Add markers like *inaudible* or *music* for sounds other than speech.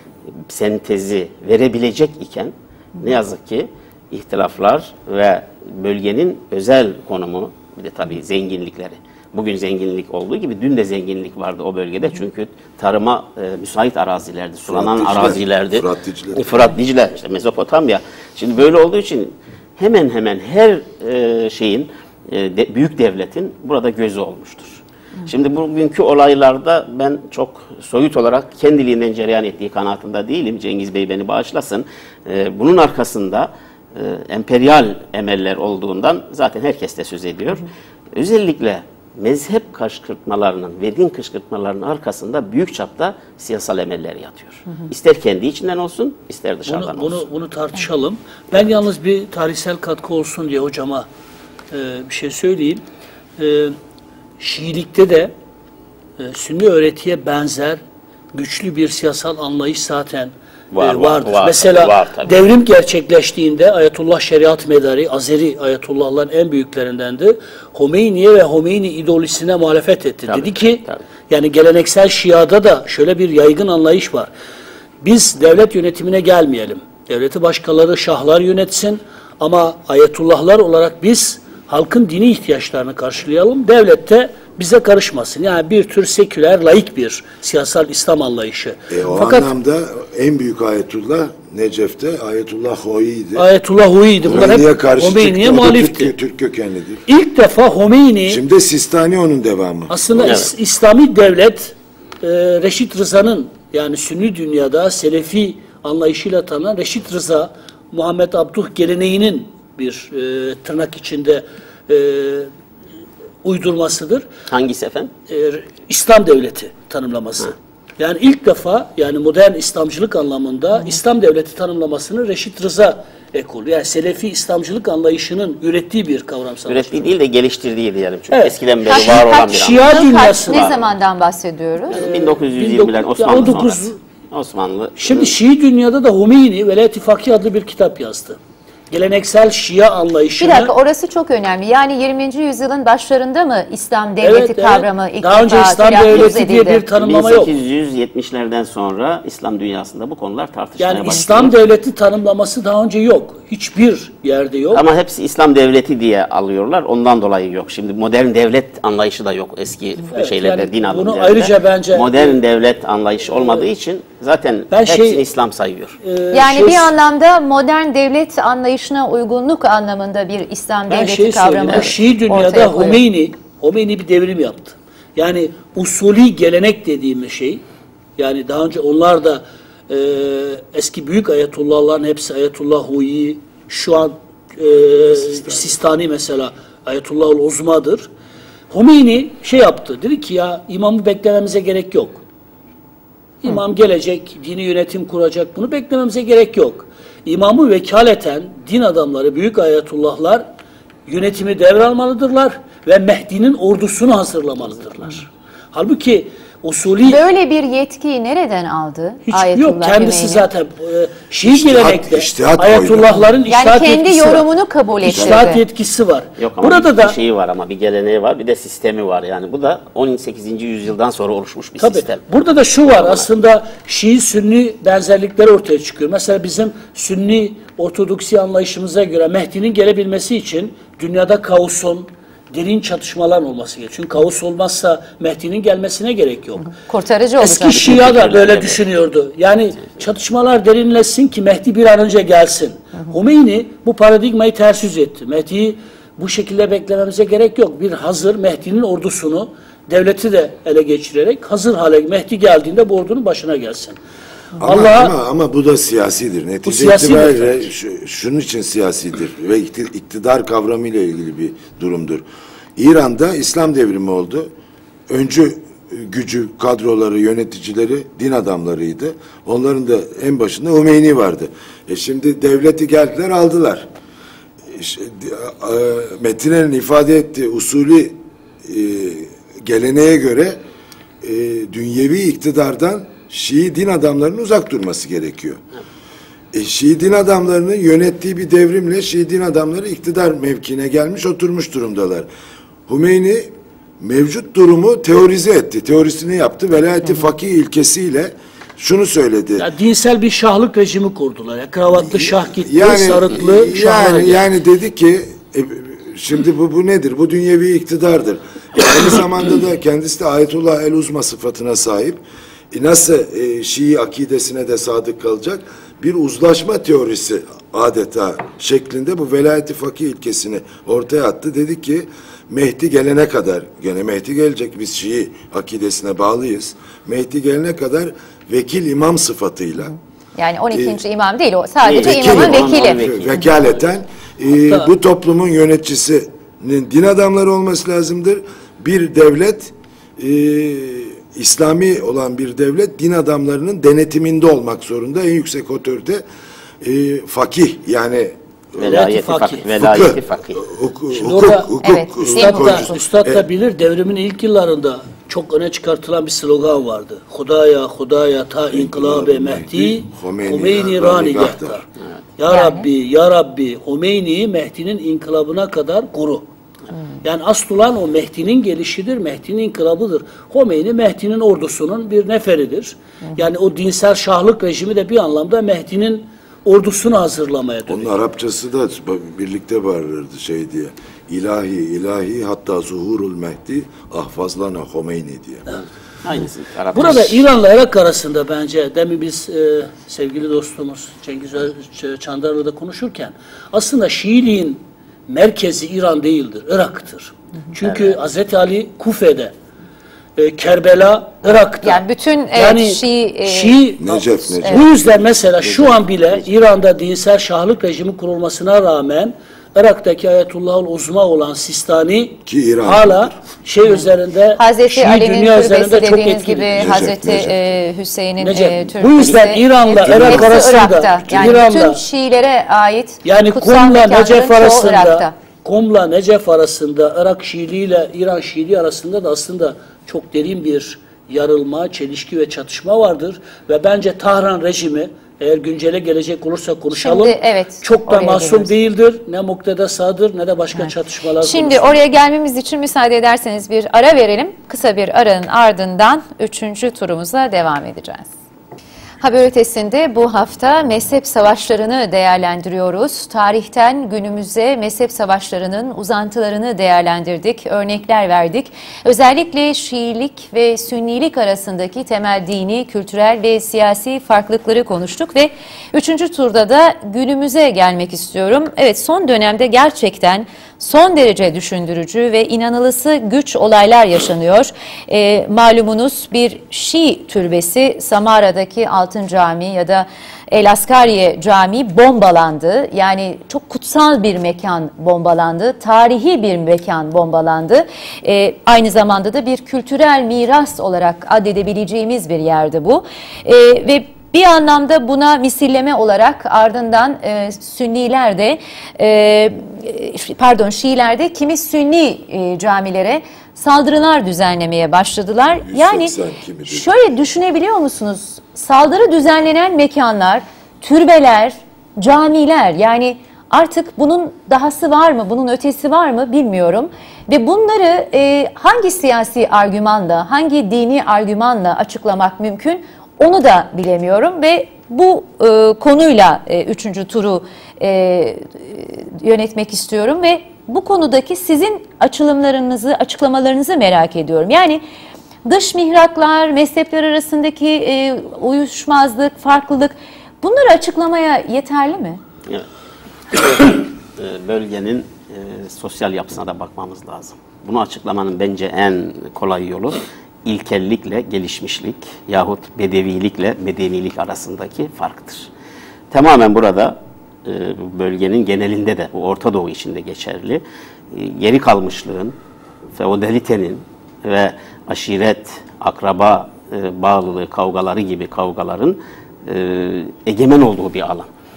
sentezi verebilecek iken ne yazık ki ihtilaflar ve bölgenin özel konumu bir de tabii zenginlikleri. Bugün zenginlik olduğu gibi dün de zenginlik vardı o bölgede. Çünkü tarıma e, müsait arazilerdi, sulanan Dicle, arazilerdi. Fırat, Dicle. Fırat, Dicle, işte Mezopotamya. Şimdi böyle olduğu için hemen hemen her e, şeyin, e, de- büyük devletin burada gözü olmuştur. Şimdi bugünkü olaylarda ben çok soyut olarak kendiliğinden cereyan ettiği kanaatinde değilim. Cengiz Bey beni bağışlasın. E, bunun arkasında e, emperyal emeller olduğundan zaten herkes de söz ediyor. Özellikle mezhep kışkırtmalarının ve din kışkırtmalarının arkasında büyük çapta siyasal emeller yatıyor. İster kendi içinden olsun, ister dışarıdan Bunu, olsun. bunu, bunu tartışalım. Ben yalnız bir tarihsel katkı olsun diye hocama e, bir şey söyleyeyim. e, Şiilikte de e, Sünni öğretiye benzer güçlü bir siyasal anlayış zaten e, Var, var, vardır. var, Mesela var tabii. devrim gerçekleştiğinde Ayetullah Şeriat Medari, Azeri Ayetullahların en büyüklerindendi. Homeyni'ye ve Homeyni ideolojisine muhalefet etti. Tabii, Dedi ki, tabii. yani geleneksel Şia'da da şöyle bir yaygın anlayış var. Biz devlet yönetimine gelmeyelim. Devleti başkaları, şahlar yönetsin ama ayetullahlar olarak biz halkın dini ihtiyaçlarını karşılayalım. Devlet de bize karışmasın. Yani bir tür seküler, laik bir siyasal İslam anlayışı. E, o Fakat anlamda en büyük ayetullah Necef'te Ayetullah Hoi'ydi. Ayetullah Hui'ydi. Bunlar hep karşı Homeyni'ye muhalifti. Türk, Türk kökenlidir. İlk defa Homeyni Şimdi Sistani onun devamı. Aslında Evet. İs- İslami devlet e, Reşit Rıza'nın yani Sünni dünyada Selefi anlayışıyla tanınan Reşit Rıza, Muhammed Abduh geleneğinin bir e, tırnak içinde e, uydurmasıdır. Hangisi efendim? E, İslam devleti tanımlaması. Yani ilk defa yani modern İslamcılık anlamında İslam devleti tanımlamasını Reşit Rıza ekolü yani Selefi İslamcılık anlayışının ürettiği bir kavramsal. Ürettiği değil de geliştirdiği diyelim. Çünkü Evet. eskiden beri Kaç- var olan kaç- bir Şia dünyası ne zamandan bahsediyoruz? 1920'ler 19- Osmanlı 19 sonrası. Osmanlı. Şimdi Şii dünyada da Humeyni Velayet-i Fakih adlı bir kitap yazdı. Geleneksel Şia Bir anlayışını dakika orası çok önemli. Yani 20. yüzyılın başlarında mı İslam devleti Evet, evet. kavramı ilk Daha önce İslam devleti diye bir tanımlama yok. 1870'lerden sonra İslam dünyasında bu konular tartışmaya Yani başlıyor. İslam devleti tanımlaması daha önce yok. Hiçbir yerde yok. Ama hepsi İslam devleti diye alıyorlar. Ondan dolayı yok. Şimdi modern devlet anlayışı da yok eski Evet, şeylerde, yani din bunu adımlarında. ayrıca bence- Modern devlet anlayışı olmadığı için zaten Ben hepsini şey- İslam sayıyor. Ee, Yani şey- bir anlamda modern devlet anlayışına uygunluk anlamında bir İslam ben devleti şey kavramı söyleyeyim. Şii dünyada koyuyor. Homeyni, Homeyni bir devrim yaptı. Yani usulü gelenek dediğimiz şey, yani daha önce onlar da e, eski büyük ayetullahların hepsi Ayetullah Huyi, şu an e, Sistani mesela Ayetullahul Uzma'dır. Homeyni şey yaptı, dedi ki ya imamı beklememize gerek yok. İmam gelecek, dini yönetim kuracak. Bunu beklememize gerek yok. İmamı vekaleten din adamları, büyük ayetullahlar yönetimi devralmalıdırlar ve Mehdi'nin ordusunu hazırlamalıdırlar. Halbuki usulü Böyle bir yetkiyi nereden aldı hiç Ayetullah yok. Kendisi Hümeyni? zaten e, Şii İçtihat- gelenekte içtihat ayetullahların Yani içtihat kendi yetkisi var. yorumunu kabul ettirdi. İçtihat yetkisi var. Yok ama Burada bir da şeyi var ama bir geleneği var bir de sistemi var. Yani bu da 18. yüzyıldan sonra oluşmuş bir Tabii. sistem. Burada da şu var aslında Şii Sünni benzerlikleri ortaya çıkıyor. Mesela bizim Sünni Ortodoksi anlayışımıza göre Mehdi'nin gelebilmesi için dünyada kaosun, derin çatışmalar olması gerekiyor. Çünkü kaos olmazsa Mehdi'nin gelmesine gerek yok. Kurtarıcı olacak. Eski Şia da böyle Evet. düşünüyordu. Yani çatışmalar derinleşsin ki Mehdi bir an önce gelsin. Humeyni bu paradigmayı ters yüz etti. Mehdi'yi bu şekilde beklememize gerek yok. Bir hazır Mehdi'nin ordusunu devleti de ele geçirerek hazır hale Mehdi geldiğinde bu ordunun başına gelsin. Ama, Allah ama, ama bu da siyasidir. Netice siyasidir itibariyle şu- şunun için siyasidir ve ikti- iktidar kavramıyla ilgili bir durumdur. İran'da İslam devrimi oldu. Öncü gücü, kadroları, yöneticileri din adamlarıydı. Onların da en başında Hümeyni vardı. E şimdi devleti geldiler aldılar. İşte, e, Metine'nin ifade ettiği usulü e, geleneğe göre e, dünyevi iktidardan Şii din adamlarının uzak durması gerekiyor. E, Şii din adamlarının yönettiği bir devrimle Şii din adamları iktidar mevkine gelmiş oturmuş durumdalar. Hümeyni mevcut durumu teorize etti. Teorisini yaptı. Velayeti fakih ilkesiyle şunu söyledi. ya dinsel bir şahlık rejimi kurdular. Ya, kravatlı şah gitti, sarıklı şahlar yani, yani dedi ki e, şimdi bu, bu nedir? Bu dünyevi iktidardır. Aynı zamanda da kendisi de Ayetullah el Uzma sıfatına sahip. E, nasıl e, Şii akidesine de sadık kalacak? Bir uzlaşma teorisi adeta şeklinde bu velayeti fakih ilkesini ortaya attı. Dedi ki Mehdi gelene kadar, gene Mehdi gelecek biz Şii akidesine bağlıyız. Mehdi gelene kadar vekil imam sıfatıyla Yani 12. imam değil o sadece Vekili, imamın vekili. vekili. vekaleten e, bu toplumun yöneticisinin din adamları olması lazımdır. Bir devlet e, İslami olan bir devlet din adamlarının denetiminde olmak zorunda. En yüksek otorite e, fakih yani Velayeti fakih. Velayeti fakih. Hukuk, Şimdi hukuk, orada- hukuk, Evet? Üstad da, konusu. Üstad da bilir devrimin ilk yıllarında çok öne çıkartılan bir slogan vardı. Hudaya, Hudaya ta inkılab-ı Mehdi, Khomeini ranigahtar. ranigahtar. Ya Rabbi, Ya Rabbi, Khomeini'yi Mehdi'nin inkılabına kadar Yani asıl olan o Mehdi'nin gelişidir, Mehdi'nin inkılabıdır. Khomeini Mehdi'nin ordusunun bir neferidir. Yani o dinsel şahlık rejimi de bir anlamda Mehdi'nin ordusunu hazırlamaya dönüyor. Onun Arapçası da birlikte bağırırdı şey diye. İlahi, ilahi hatta zuhurul mehdi ahfazlana Khomeini diye. Aynısı. Arap. Burada İran'la Irak arasında bence demin biz e, sevgili dostumuz Cengiz Çandarlı'da konuşurken aslında Şiiliğin merkezi İran değildir, Irak'tır. Çünkü Hazreti Ali Kufe'de, e, Kerbela Irak'ta. Yani bütün, evet, Şii, e, Şii Necef, Necef. bu yüzden mesela şu an bile İran'da dinsel şahlık rejimi kurulmasına rağmen Irak'taki Ayetullah'ın uzma olan Sistani Ki İran hala şey üzerinde Hazreti Şii Ali'nin dünya üzerinde çok dediğiniz etkili. gibi Necef, Hazreti e, Hüseyin'in e, Bu yüzden İran'la Irak arasında, Irak'ta. Yani İran'la- bütün Şiilere ait Yani kutsal Kum'la Necef arasında. Kum'la Necef arasında, Irak Şiiliği ile İran Şiiliği arasında da aslında çok derin bir yarılma, çelişki ve çatışma vardır. Ve bence Tahran rejimi eğer güncele gelecek olursa konuşalım. Şimdi evet, çok da masum geliyoruz. değildir. Ne muktedesadır ne de başka çatışmalar Şimdi konuşulur. oraya gelmemiz için müsaade ederseniz bir ara verelim. Kısa bir aranın ardından üçüncü turumuza devam edeceğiz. Haber ötesinde bu hafta mezhep savaşlarını değerlendiriyoruz. Tarihten günümüze mezhep savaşlarının uzantılarını değerlendirdik, örnekler verdik. Özellikle Şiilik ve Sünnilik arasındaki temel dini, kültürel ve siyasi farklılıkları konuştuk ve üçüncü turda da günümüze gelmek istiyorum. Evet son dönemde gerçekten son derece düşündürücü ve inanılısı güç olaylar yaşanıyor. E, malumunuz bir Şii türbesi Samara'daki Altın Cami ya da El Askariye Camii bombalandı. Yani çok kutsal bir mekan bombalandı. Tarihi bir mekan bombalandı. E, aynı zamanda da bir kültürel miras olarak addedebileceğimiz bir yerde bu. E, ve bir anlamda buna misilleme olarak ardından e, Sünniler de e, pardon Şiiler de kimi Sünni e, camilere saldırılar düzenlemeye başladılar. Yani 180 kimi dedi. şöyle düşünebiliyor musunuz? Saldırı düzenlenen mekanlar, türbeler, camiler yani artık bunun dahası var mı, bunun ötesi var mı bilmiyorum. Ve bunları e, hangi siyasi argümanla, hangi dini argümanla açıklamak mümkün onu da bilemiyorum ve bu e, konuyla e, üçüncü turu e, yönetmek istiyorum ve bu konudaki sizin açılımlarınızı, açıklamalarınızı merak ediyorum. Yani dış mihraklar, mezhepler arasındaki e, uyuşmazlık, farklılık bunları açıklamaya yeterli mi? *coughs* E, bölgenin e, sosyal yapısına da bakmamız lazım. Bunu açıklamanın bence en kolay yolu ilkellikle gelişmişlik yahut bedevilikle medenilik arasındaki farktır. Tamamen burada e, bölgenin genelinde de bu Orta Doğu içinde geçerli e, geri kalmışlığın, feodalitenin ve aşiret, akraba e, bağlılığı kavgaları gibi kavgaların e, egemen olduğu bir alan.